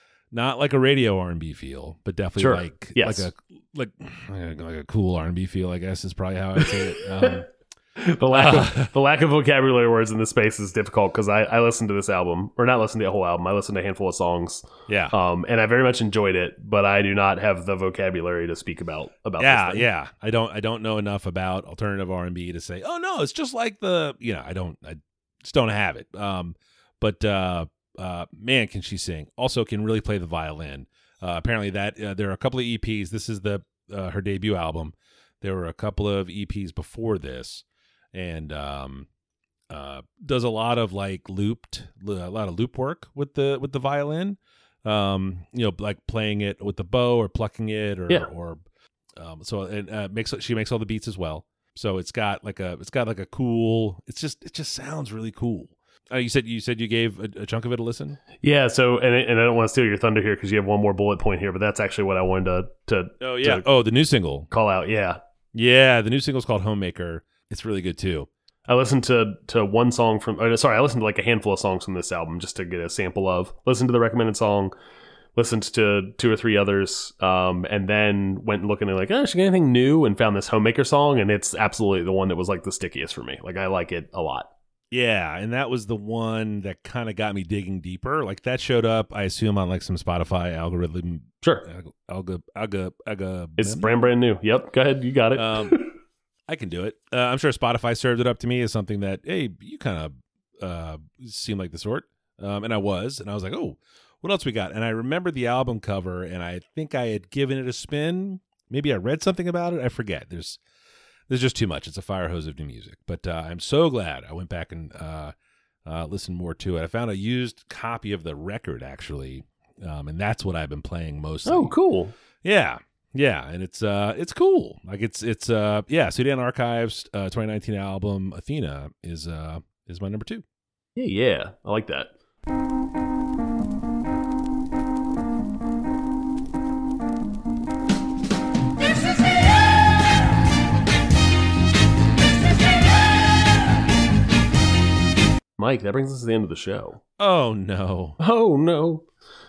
not like a radio R and B feel, but definitely Sure. like Yes. like a like like a cool R and B feel. I guess is probably how I say it. Um, the lack of the lack of vocabulary words in this space is difficult because I, I listened to this album or not listened to the whole album. I listened to a handful of songs, yeah, um, and I very much enjoyed it. But I do not have the vocabulary to speak about about. yeah, this yeah. I don't I don't know enough about alternative R and B to say, oh no, it's just like the you know I don't I just don't have it. Um, but uh, uh, man, can she sing? Also, can really play the violin. Uh, apparently, that uh, there are a couple of EPs. This is the uh, her debut album. There were a couple of EPs before this, and um, uh, does a lot of like looped, a lot of loop work with the with the violin. Um, you know, like playing it with the bow or plucking it, or Yeah. or um, so it uh, makes she makes all the beats as well. So it's got like a it's got like a cool. It's just it just sounds really cool. Uh, you said you said you gave a, a chunk of it a listen. Yeah, so and and I don't want to steal your thunder here because you have one more bullet point here, but that's actually what I wanted to to Oh yeah. Oh, the new single. call out. Yeah, Yeah, the new single's called Homemaker. It's really good too. I listened to to one song from. Or sorry, I listened to like a handful of songs from this album just to get a sample of. Listened to the recommended song, listened to two or three others, um, and then went looking at like, oh, should I get anything new? And found this Homemaker song, and it's absolutely the one that was like the stickiest for me. Like I like it a lot. Yeah, and that was the one that kind of got me digging deeper. Like that showed up, I assume, on like some Spotify algorithm. Sure, Alga, alga, alga. it's brand brand new. Yep, go ahead, you got it. Um, I can do it. Uh, I'm sure Spotify served it up to me as something that, hey, you kind of uh, seem like the sort. Um, and I was, and I was like, oh, what else we got? And I remember the album cover, and I think I had given it a spin. Maybe I read something about it. I forget. There's there's just too much. It's a fire hose of new music. But uh, I'm so glad I went back and uh, uh, listened more to it. I found a used copy of the record actually, um, and that's what I've been playing mostly. oh, cool. Yeah. Yeah, and it's uh it's cool. Like it's it's uh yeah, Sudan Archives uh 2019 album Athena is uh is my number 2. Yeah, yeah, I like that. Mike, that brings us to the end of the show. Oh no. Oh no.